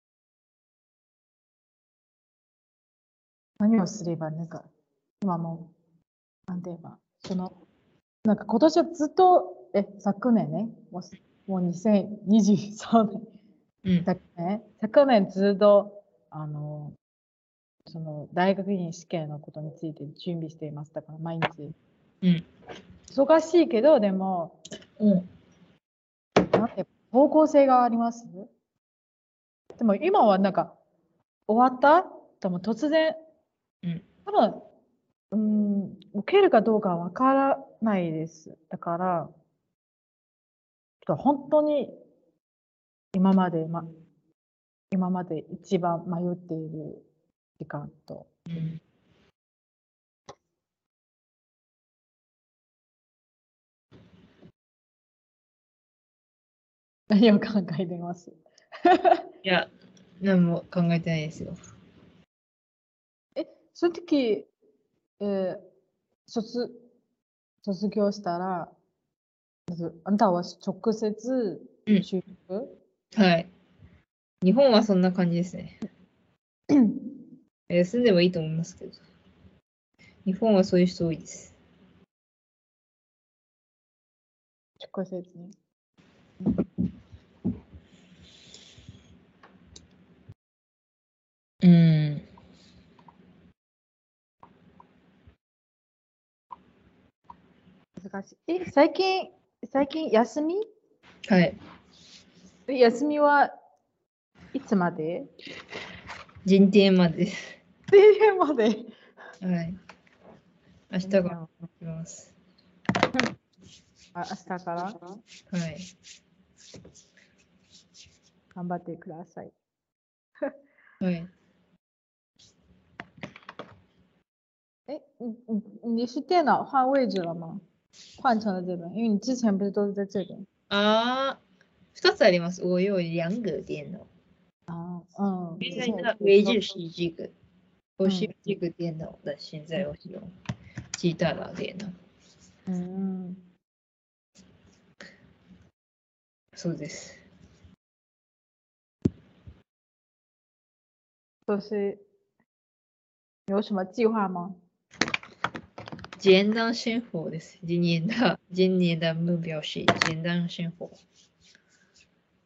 何をすれば、なんか、今も、なんて言えば、その、なんか今年はずっと、え、昨年ね、もうもう2023年、うん。昨年、昨年ずっと、あの、その大学院試験のことについて準備していましたから、毎日。うん忙しいけど、でも、うん。なんて方向性がありますでも今はなんか終わったでも突然、うん多分うん受けるかどうかわからないですだからちょっと本当に今まで、ま、今まで一番迷っている時間とうん何を考えていますいや、何も考えてないですよ。その時、えー卒卒業したら、まずあんたは直接うん就職、 はい。日本はそんな感じですね。えー住んでもいいと思いますけど。日本はそういう人多いです。直接ね。うん。難しい。え、最近、最近休みはい。え休みはいつまで人定までです。定年まで。はい。明日が来ます。あ明日からはい。頑張ってください。はい。哎，你你你是电脑换位置了吗？换成了这边，因为你之前不是都是在这边。あー、2つあります。我有两个电脑。啊，嗯，原之来前那维也说持是这个，我是这个电脑的，现在我是用巨大的电脑。嗯，そうです。就是有什么计划吗？简单生活です。今年的今年的目标是简单生活。